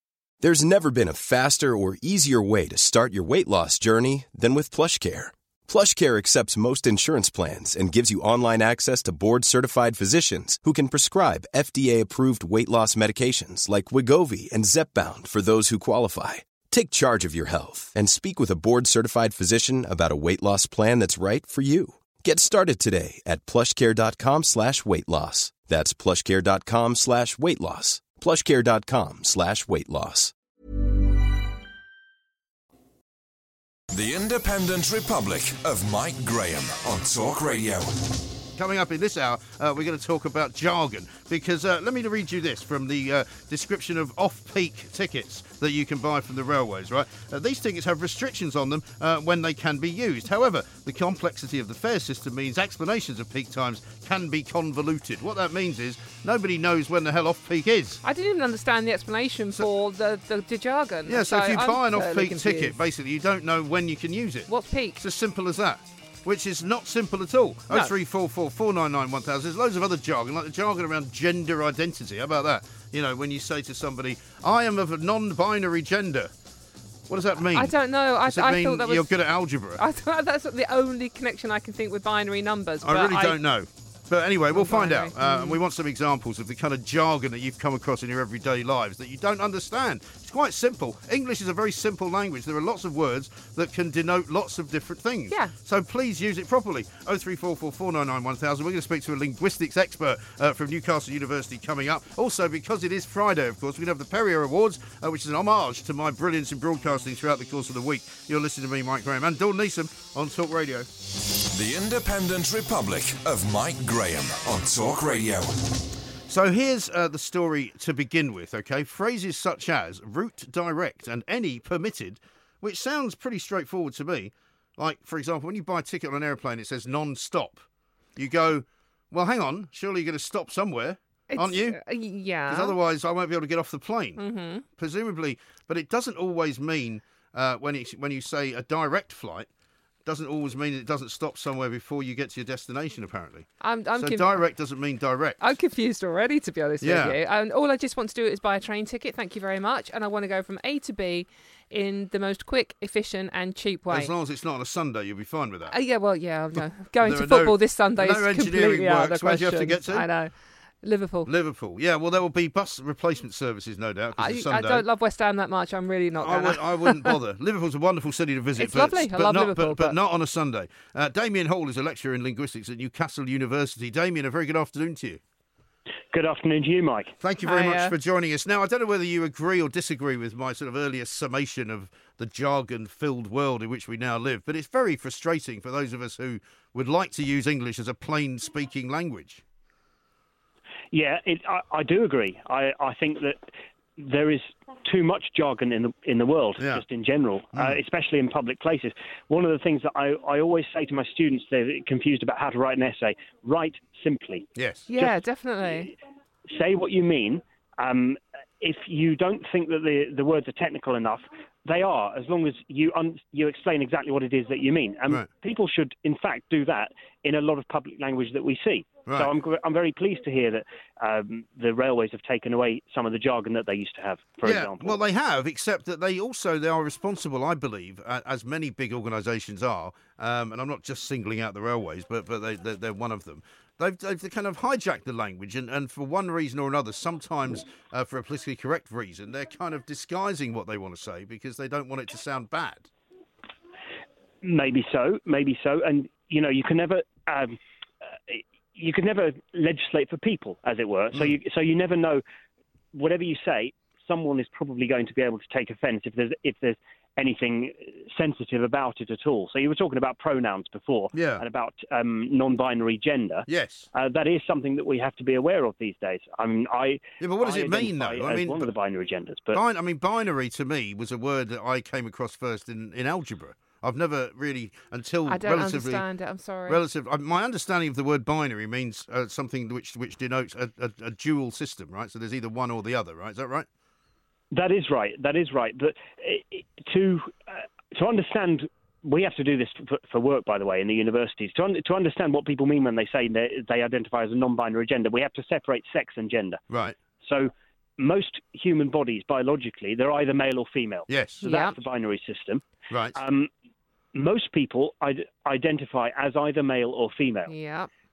There's never been a faster or easier way to start your weight loss journey than with PlushCare. PlushCare accepts most insurance plans and gives you online access to board-certified physicians who can prescribe FDA-approved weight loss medications like Wigovi and Zepbound for those who qualify. Take charge of your health and speak with a board-certified physician about a weight loss plan that's right for you. Get started today at plushcare.com slash weight loss. That's plushcare.com slash weight loss. plushcare.com slash weight loss. The Independent Republic of Mike Graham on Talk Radio. Coming up in this hour, uh, we're going to talk about jargon because uh, let me read you this from the uh, description of off-peak tickets that you can buy from the railways. Right, uh, these tickets have restrictions on them uh, when they can be used. However, the complexity of the fare system means explanations of peak times can be convoluted. What that means is nobody knows when the hell off-peak is. I didn't even understand the explanation for the, the, the jargon. Yeah, so, if you I'm buy an totally off-peak ticket, confused. basically you don't know when you can use it. What's peak? It's as simple as that. Which is not simple at all. No. Oh three four four four nine nine one thousand. There's loads of other jargon, like the jargon around gender identity. How about that? You know, when you say to somebody, "I am of a non-binary gender," what does that mean? I don't know. I, Does it I mean thought that was. you're good at algebra? I thought that's the only connection I can think with binary numbers. I but really don't know. But anyway, we'll find out. binary. Uh, and we want some examples of the kind of jargon that you've come across in your everyday lives that you don't understand. It's quite simple. English is a very simple language. There are lots of words that can denote lots of different things. Yeah. So please use it properly. 03444991000. We're going to speak to a linguistics expert uh, from Newcastle University coming up. Also, because it is Friday, of course, we're going to have the Perrier Awards, uh, which is an homage to my brilliance in broadcasting throughout the course of the week. You're listening to me, Mike Graham, and Dawn Neeson on Talk Radio. The Independent Republic of Mike Graham on Talk Radio. So here's uh, the story to begin with, okay? Phrases such as route direct and any permitted, which sounds pretty straightforward to me. Like, for example, when you buy a ticket on an airplane, it says non stop. You go, well, hang on, surely you're going to stop somewhere, aren't you? It's- uh, Mm-hmm. yeah. Because otherwise, I won't be able to get off the plane, presumably. But it doesn't always mean uh, when, it's, when you say a direct flight, doesn't always mean it doesn't stop somewhere before you get to your destination, apparently. I'm, I'm so conf- direct doesn't mean direct. I'm confused already, to be honest Yeah. with you. And all I just want to do is buy a train ticket. Thank you very much. And I want to go from A to B in the most quick, efficient, and cheap way. As long as it's not on a Sunday, you'll be fine with that. Uh, yeah, well, yeah, no. going There to are no- football this Sunday no is engineering completely out of the works. Where do you have to get question. to? I know. Liverpool. Liverpool. Yeah, well, there will be bus replacement services, no doubt. 'cause I, it's I Sunday. don't love West Ham that much. I'm really not. I, Gonna. would, I wouldn't bother. Liverpool's a wonderful city to visit. It's but, lovely. I but love not, Liverpool, But, but but- not on a Sunday. Uh, Damien Hall is a lecturer in linguistics at Newcastle University. Damien, a very good afternoon to you. Good afternoon to you, Mike. Thank you very Hi, much uh, for joining us. Now, I don't know whether you agree or disagree with my sort of earlier summation of the jargon filled world in which we now live, but it's very frustrating for those of us who would like to use English as a plain speaking language. Yeah, it, I, I do agree. I, I think that there is too much jargon in the in the world, Yeah. just in general, uh, especially in public places. One of the things that I, I always say to my students, they're confused about how to write an essay. Write simply. Yes. yeah, definitely. Say what you mean. Um, if you don't think that the, the words are technical enough, they are, as long as you un- you explain exactly what it is that you mean. And Right. people should, in fact, do that in a lot of public language that we see. Right. So I'm, gr- I'm very pleased to hear that um, the railways have taken away some of the jargon that they used to have, for yeah, example. well, they have, except that they also they are responsible, I believe, a- as many big organisations are. Um, and I'm not just singling out the railways, but but they, they, they're one of them. They've, they've they kind of hijacked the language, and, and for one reason or another, sometimes uh, for a politically correct reason, they're kind of disguising what they want to say because they don't want it to sound bad. Maybe so, maybe so. And you know, you can never um, uh, you can never legislate for people, as it were. So Mm. you so you never know. Whatever you say, someone is probably going to be able to take offence if there's if there's anything sensitive about it at all. So you were talking about pronouns before, Yeah. and about um, non-binary gender. Yes. Uh, that is something that we have to be aware of these days. I mean, I Yeah, but what does I it mean, though? identify I as mean, one of the binary genders, but Bin- I mean, binary to me was a word that I came across first in, in algebra. I've never really, until I don't relatively understand it. I'm sorry. Relative, uh, my understanding of the word binary means uh, something which which denotes a, a, a dual system, right? So there's either one or the other, right? Is that right? That is right. That is right. But uh, to uh, to understand, we have to do this for, for work, by the way, in the universities. To un- to understand what people mean when they say they, they identify as a non-binary gender, we have to separate sex and gender. Right. So most human bodies, biologically, they're either male or female. Yes. So Yeah. that's the binary system. Right. Um, most people Id- identify as either male or female Yeah.